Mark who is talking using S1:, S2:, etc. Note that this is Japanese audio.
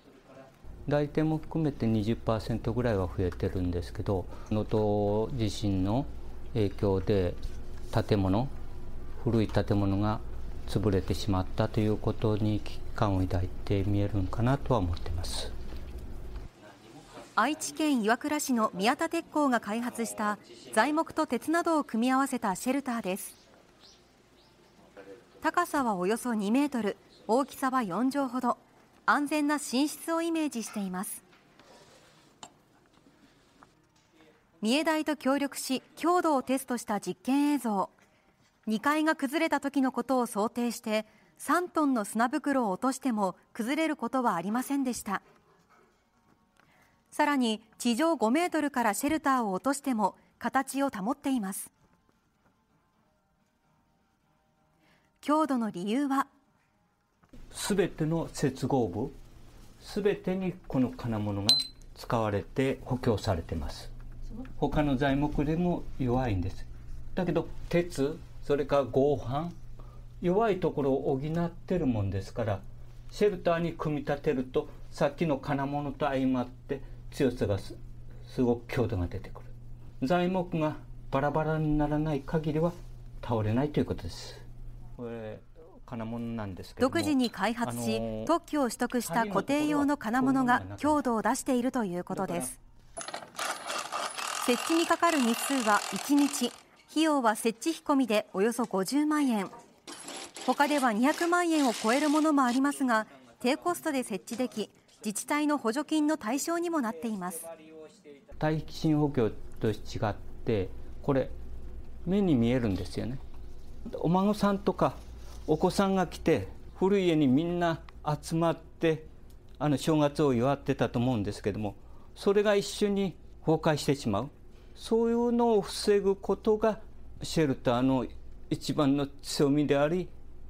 S1: 来店も含めて20%ぐらいは増えてるんですけど能登地震の影響で建物古い建物が潰れてしまったということに危機感を抱いて見えるのかなとは思っています。
S2: 愛知県岩倉市の宮田鉄工が開発した材木と鉄などを組み合わせたシェルターです。高さはおよそ2メートル大きさは4畳ほど安全な寝室をイメージしています。三重大と協力し強度をテストした実験映像。2階が崩れた時のことを想定して3トンの砂袋を落としても崩れることはありませんでした。さらに地上5メートルからシェルターを落としても形を保っています。強度の理由は？
S1: すべての接合部すべてにこの金物が使われて補強されてます。他の材木でも弱いんです。だけど鉄それから合板弱いところを補ってるもんですからシェルターに組み立てるとさっきの金物と相まって強さがすごく強度が出てくる。材木がバラバラにならない限りは倒れないということです。これ金物なんです
S2: 独自に開発し、特許を取得した固定用の金物が強度を出しているということです。設置にかかる日数は1日。費用は設置費込みでおよそ50万円。他では200万円を超えるものもありますが低コストで設置でき自治体の補助金の対象にもなっています。
S1: 耐震補強と違ってこれ目に見えるんですよね。お孫さんとかお子さんが来て古い家にみんな集まってあの正月を祝ってたと思うんですけどもそれが一緒に崩壊してしまう。そういうのを防ぐことがシェルターの一番の強みであり